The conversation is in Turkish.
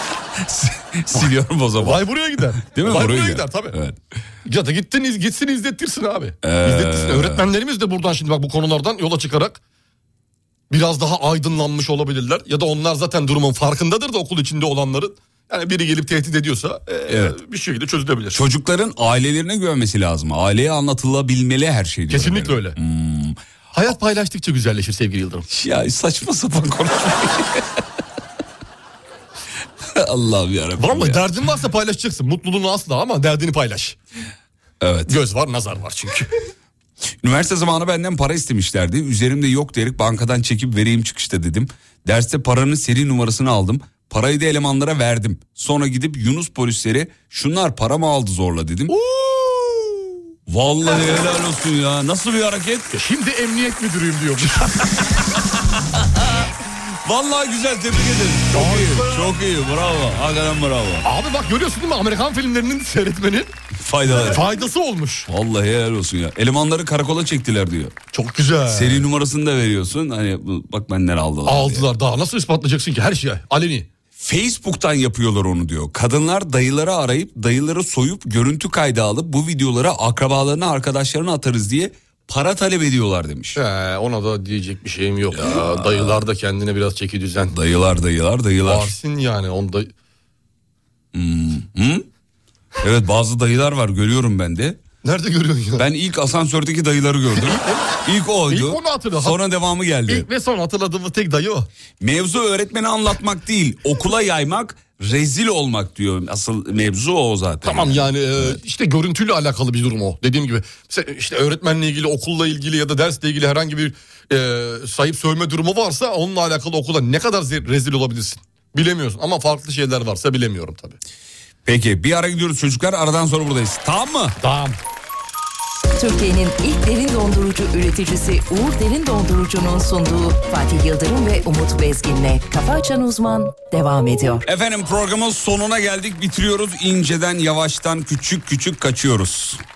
siliyorum o zaman. Vay buraya gider. Değil mi? Vay Buraya buraya gider. gider tabii. Evet. Ee, Ya da gittin, iz- gitsin izlettirsin abi. İzlettirsin. Öğretmenlerimiz de buradan şimdi bak bu konulardan yola çıkarak biraz daha aydınlanmış olabilirler. Ya da onlar zaten durumun farkındadır da okul içinde olanların. Yani biri gelip tehdit ediyorsa e, bir şekilde çözülebilir. Çocukların ailelerine güvenmesi lazım. Aileye anlatılabilmeli her şey. diyorum Kesinlikle yani. Hmm. öyle. Hayat paylaştıkça güzelleşir sevgili Yıldırım. Ya saçma sapan konuşma. Allah'ım yarabbim Vallahi ya. derdin varsa paylaşacaksın. Mutluluğunu asla ama derdini paylaş. Evet. Göz var nazar var çünkü. Üniversite zamanı benden para istemişlerdi. Üzerimde yok diyerek bankadan çekip vereyim çıkışta dedim. Derste paranın seri numarasını aldım. Parayı da elemanlara verdim. Sonra gidip Yunus polisleri şunlar para mı aldı zorla dedim. Vallahi helal olsun ya. Nasıl bir hareket? Şimdi emniyet müdürüyüm diyormuş. Vallahi güzel tebrik ederim. Çok iyi. Çok iyi. Bravo. Hakikaten bravo. Abi bak görüyorsun değil mi Amerikan filmlerinin seyretmenin Faydalı. faydası olmuş. Vallahi helal olsun ya. Elemanları karakola çektiler diyor. Çok güzel. Seri numarasını da veriyorsun. Hani bu- bak benden aldılar. diye. Aldılar daha nasıl ispatlayacaksın ki her şey aleni. Facebook'tan yapıyorlar onu diyor. Kadınlar dayıları arayıp dayıları soyup görüntü kaydı alıp bu videolara akrabalarına arkadaşlarına atarız diye para talep ediyorlar demiş. He, ona da diyecek bir şeyim yok ya. Dayılar da kendine biraz çeki düzen. Dayılar dayılar dayılar. Hmm, Varsin yani onda. Evet bazı dayılar var görüyorum ben de. Nerede görüyorsun ya? Ben ilk asansördeki dayıları gördüm. İlk oydu. İlk onu hatırladım. Sonra devamı geldi. İlk ve son hatırladığımız tek dayı o. Mevzu öğretmeni anlatmak değil okula yaymak rezil olmak diyor. Asıl mevzu o zaten. Tamam yani e, işte görüntüyle alakalı bir durum o. Dediğim gibi se- işte öğretmenle ilgili, okulla ilgili ya da dersle ilgili herhangi bir e, sayıp sövme durumu varsa onunla alakalı okula ne kadar ze- rezil olabilirsin. Bilemiyorsun ama farklı şeyler varsa bilemiyorum tabii. Peki bir ara gidiyoruz çocuklar aradan sonra buradayız. Tamam mı? Tamam. Türkiye'nin ilk derin dondurucu üreticisi Uğur Derin Dondurucu'nun sunduğu Fatih Yıldırım ve Umut Bezgin'le Kafa Açan Uzman devam ediyor. Efendim programın sonuna geldik. Bitiriyoruz. İnceden, yavaştan, küçük küçük kaçıyoruz.